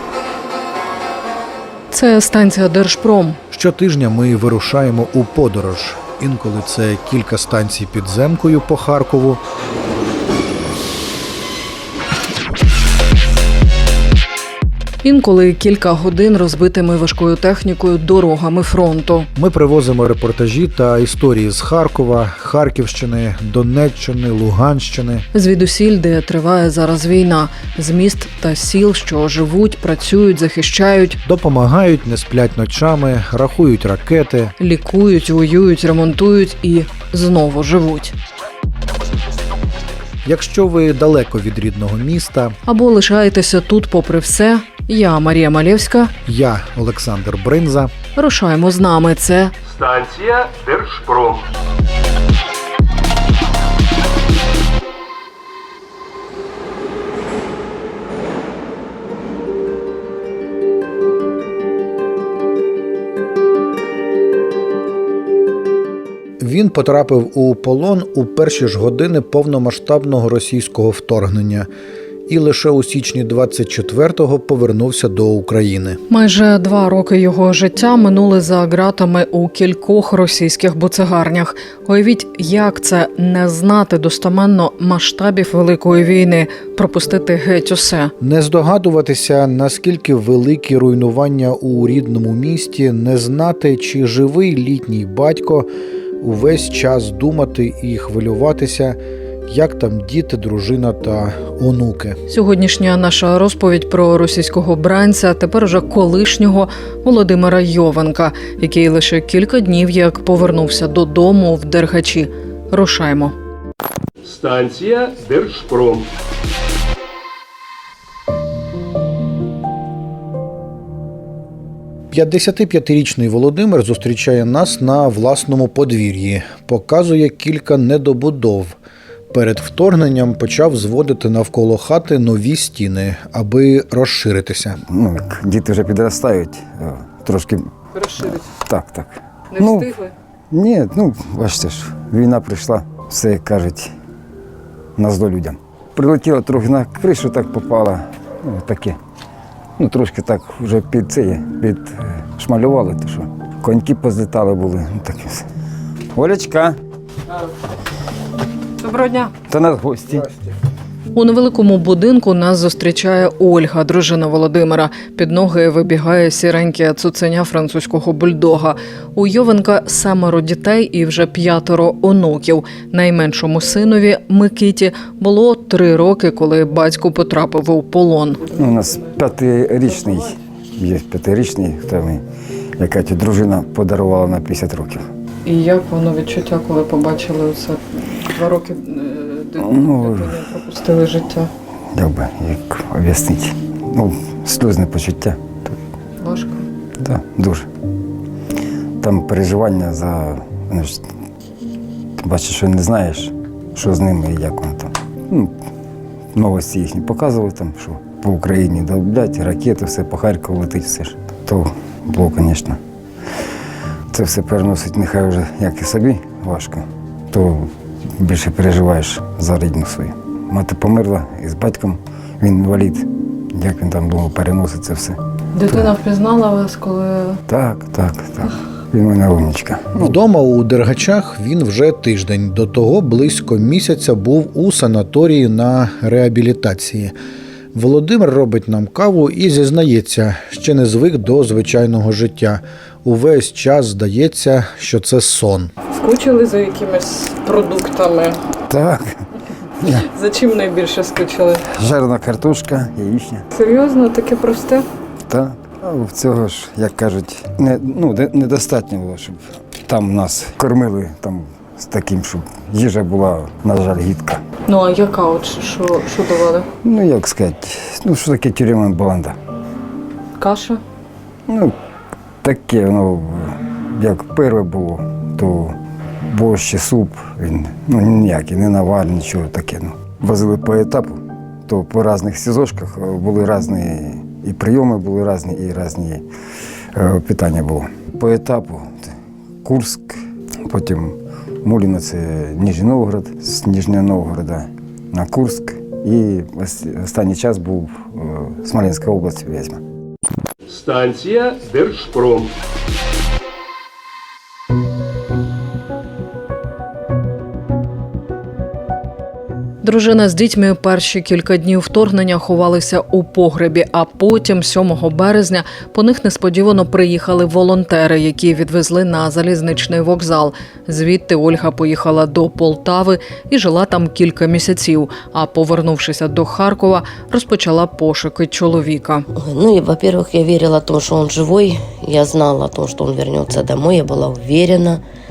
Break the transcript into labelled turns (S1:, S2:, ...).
S1: Це станція Держпром.
S2: Щотижня ми вирушаємо у подорож. Інколи це кілька станцій підземкою по Харкову.
S1: Інколи кілька годин розбитими важкою технікою дорогами фронту.
S2: Ми привозимо репортажі та історії з Харкова, Харківщини, Донеччини, Луганщини.
S1: Звідусіль, де триває зараз війна, з міст та сіл, що живуть, працюють, захищають,
S2: Допомагають, не сплять ночами, рахують ракети.
S1: лікують, воюють, ремонтують і знову живуть.
S2: Якщо ви далеко від рідного міста,
S1: Або лишаєтеся тут, попри все. Я Марія Малєвська.
S2: я Олександр Бринза.
S1: Рушаємо з нами. Це
S3: Станція Держпром.
S2: Він потрапив у полон у перші ж години повномасштабного російського вторгнення і лише у січні 24-го повернувся до України.
S1: майже два роки його життя минули за ґратами у кількох російських буцегарнях. Уявіть, як це не знати достоменно масштабів великої війни, пропустити геть усе.
S2: Не здогадуватися, наскільки великі руйнування у рідному місті, не знати, чи живий літній батько, увесь час думати і хвилюватися, як там діти, дружина та онуки.
S1: Сьогоднішня наша розповідь про російського бранця, тепер уже колишнього Володимира Йовенка, який лише кілька днів як повернувся додому в Дергачі. Рушаймо.
S3: Станція Держпром.
S2: – 55-річний Володимир зустрічає нас на власному подвір'ї, показує кілька недобудов. Перед вторгненням почав зводити навколо хати нові стіни, аби розширитися.
S4: Ну, як діти вже підростають, трошки.
S1: Розширить.
S4: Так, так.
S1: Не
S4: Ну,
S1: встигли.
S4: Ні, ну, бачите ж, війна прийшла, все як кажуть, на зло людям. Прилетіла трохи на кришу, так попала. Ну, таке. Ну, трошки так вже під це, під е, шмалювали, то що. Коньки позлітали були. Ну, таке все. Олечка,
S1: Доброго дня.
S4: та нас гості.
S1: У невеликому будинку нас зустрічає Ольга, дружина Володимира. Під ноги вибігає сіреньке цуценя французького бульдога. У Йовенка семеро дітей і вже п'ятеро онуків. Найменшому синові Микиті було три роки, коли батько потрапив у полон.
S4: Ну, у нас п'ятирічний, є п'ятирічний, яка дружина подарувала на 50 років.
S1: І як воно відчуття, коли побачили це два роки
S4: Ну,
S1: пропустили життя?
S4: Як би, як об'яснити? Ну, сльозне почуття.
S1: Важко.
S4: Да, дуже. Там переживання за. Ти бачиш, що не знаєш, що з ними і як воно там. Ну, новості їхні показували там, що по Україні долблять, ракети, все по Харкову летить, все ж. То було, звісно. Це все переносить нехай вже як і собі важко, то більше переживаєш за рідну свою. Мати померла із батьком, він інвалід. Як він там думав, переносить це все.
S1: Дитина впізнала вас, коли
S4: Так, так, так. Він у мене умнічка.
S2: Вдома у Дергачах він вже тиждень. До того близько місяця був у санаторії на реабілітації. Володимир робить нам каву і зізнається, ще не звик до звичайного життя. Увесь час здається, що це сон.
S1: скучили за якимись продуктами.
S4: Так.
S1: За чим найбільше скучили?
S4: Жарена картошка, яєчня.
S1: Серйозно, таке просте?
S4: Так. В цього ж, як кажуть, не, ну, не- недостатньо було, щоб там нас кормили там з таким, щоб їжа була, на жаль, гідка.
S1: Ну а яка от що, що давали?
S4: Ну, як сказати, ну що таке тюремна баланда?
S1: Каша?
S4: Ну, таке, ну, як перше було, то борщ і суп, він ну, ніякий, не наваль, нічого таке. Ну. Возили по етапу, то по різних СІЗОшках е, були різні і прийоми були різні, і різні е, питання було. По етапу це Курськ, потім Муліно це Ніжній Новгород, з Ніжнього Новгорода на Курськ, І останній час був е, Смоленська область Вязьма.
S3: Станція Держпром.
S1: Дружина з дітьми перші кілька днів вторгнення ховалися у погребі. А потім, 7 березня, по них несподівано приїхали волонтери, які відвезли на залізничний вокзал. Звідти Ольга поїхала до Полтави і жила там кілька місяців. А повернувшися до Харкова, розпочала пошуки чоловіка.
S5: Ну и, во-первых, я верила в то, что он живой. Я знала о том, что он вернется домой. Я была уверена.